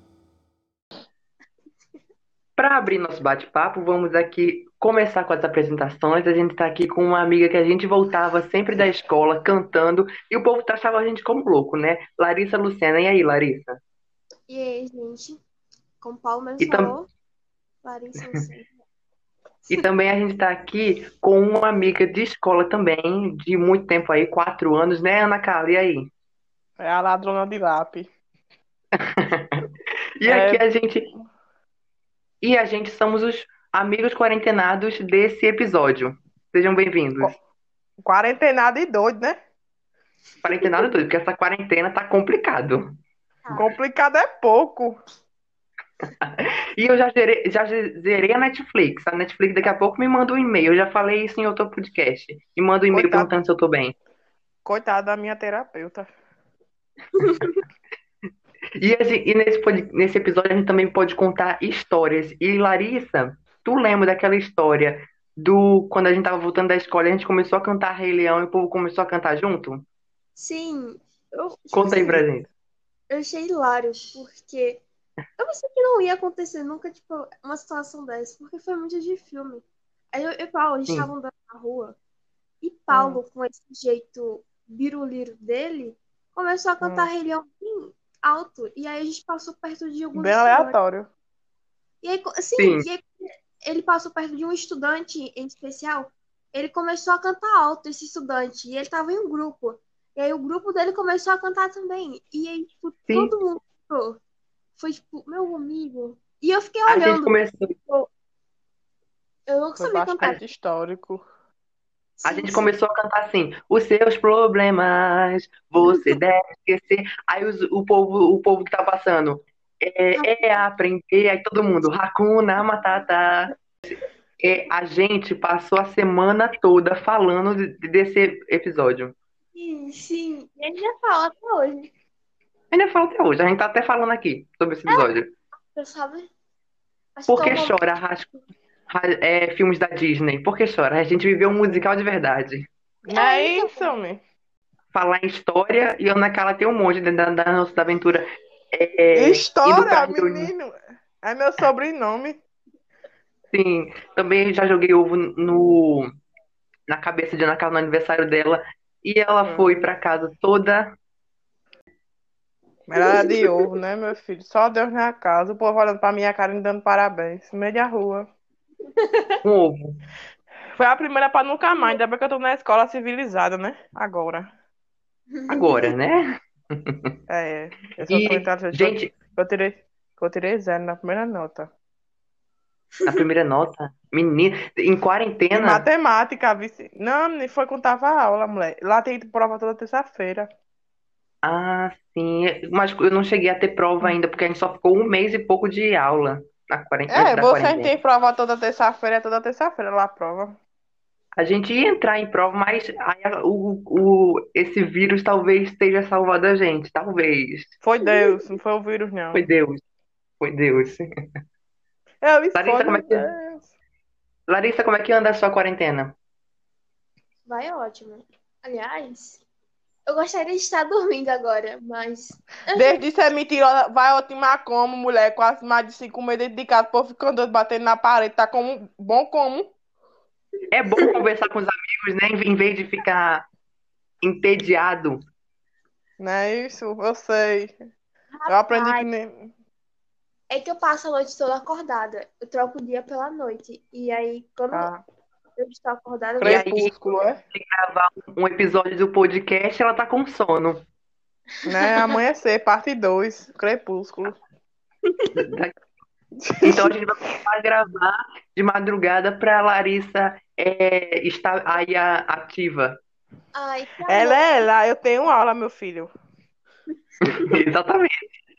Para abrir nosso bate-papo, vamos aqui começar com as apresentações. A gente está aqui com uma amiga que a gente voltava sempre da escola cantando e o povo achava a gente como louco, né? Larissa Lucena. E aí, Larissa? E aí, gente? Com palmas E tam- falou. Larissa Lucena. E também a gente está aqui com uma amiga de escola também, de muito tempo aí, quatro anos, né, Ana Carla? E aí? É a ladrona de lápis. E É. aqui a gente. E a gente somos os amigos quarentenados desse episódio. Sejam bem-vindos. Quarentenada e doido, né? Quarentenado tudo, porque essa quarentena tá complicado. Complicado é pouco. E eu já zerei, já ze- zerei a Netflix. A Netflix daqui a pouco me manda um e-mail. Eu já falei isso em outro podcast. Me manda um e-mail Coitado. perguntando se eu tô bem. Coitada da minha terapeuta. E, a gen- e nesse, pod- nesse episódio a gente também pode contar histórias. E Larissa, tu lembra daquela história do quando a gente tava voltando da escola, e a gente começou a cantar Rei Leão e o povo começou a cantar junto? Sim, eu, tipo Conta aí assim, pra gente. eu achei hilário, porque eu pensei que não ia acontecer nunca, tipo, uma situação dessa, porque foi muito de filme. Aí eu e Paulo, a gente Sim. Hum. tava andando na rua, e Paulo, com esse jeito biruliro dele, começou a Hum. cantar Rei Leão bem alto, e aí a gente passou perto de alguns Bem estudantes. aleatório. E aí, co- assim, Sim. e aí ele passou perto de um estudante em especial. Ele começou a cantar alto, esse estudante, e ele tava em um grupo. E aí o grupo dele começou a cantar também. E aí, tipo, Sim. todo mundo cantou. foi tipo, meu amigo. E eu fiquei A gente olhando, começou, eu nunca Foi sabia cantar. bastante histórico. a Sim, gente sim. começou a cantar assim: os seus problemas, você deve esquecer. Aí os- o povo, o povo que tá passando. É, é aprender, aí todo mundo, Hakuna Matata. É, a gente passou a semana toda falando de- desse episódio. Sim, sim. E a gente já fala até hoje, Ainda fala até hoje, a gente tá até falando aqui sobre Ah, esse episódio. você sabe? Acho Por que é um momento- chora ras- ra- é, filmes da Disney? Por que chora? A gente viveu um musical de verdade. Não é então. isso, meu. Falar em história e Ana Carla tem um monte da, da, da nossa aventura. É, e do História, carrinho. menino. É meu sobrenome. Sim, também já joguei ovo no, na cabeça de Ana Carla no aniversário dela. E ela Hum. foi pra casa toda. Mas era de ovo, né, meu filho? Só Deus na casa. O povo olhando pra minha cara e me dando parabéns. No meio da rua. com ovo. Foi a primeira pra nunca mais. Ainda bem que eu tô na escola civilizada, né? Agora. Agora, né? É. Eu sou E, comentário. Gente, Eu tirei, eu tirei zero na primeira nota. a primeira nota, menina, em Em quarentena, matemática, vice. Não, nem foi quando tava a aula, mulher. Lá tem prova toda terça-feira. ah, sim, mas eu não cheguei a ter prova ainda, porque a gente só ficou um mês e pouco de aula na quarentena, É, antes da vocês quarentena. têm prova toda terça-feira, é toda terça-feira lá a prova. A gente ia entrar em prova, mas aí a- o, o, esse vírus talvez esteja salvando a gente, talvez. Foi Deus, não foi o vírus, não. Foi Deus, foi Deus. Eu escolho Larissa, como é que- Deus. Larissa, como é que anda a sua quarentena? Vai ótimo. Aliás, eu gostaria de estar dormindo agora, mas Desde ser mentirosa, vai otimar como, mulher, quase mais de cinco meses dentro de casa, o povo ficando doido, batendo na parede, tá como, bom como. É bom conversar com os amigos, né? Em vez de ficar entediado. Não é isso, eu sei. Eu aprendi que nem... É que eu passo a noite toda acordada. Eu troco o dia pela noite. E aí, quando Ah, eu estou acordada, eu... Creio. crepúsculo, é? Um episódio do podcast, ela tá com sono. Né? Amanhecer, parte 2, crepúsculo. Então a gente vai começar a gravar de madrugada para Larissa é, estar aí a- ativa. Ai, que Ela é lá, eu tenho aula, meu filho. Exatamente.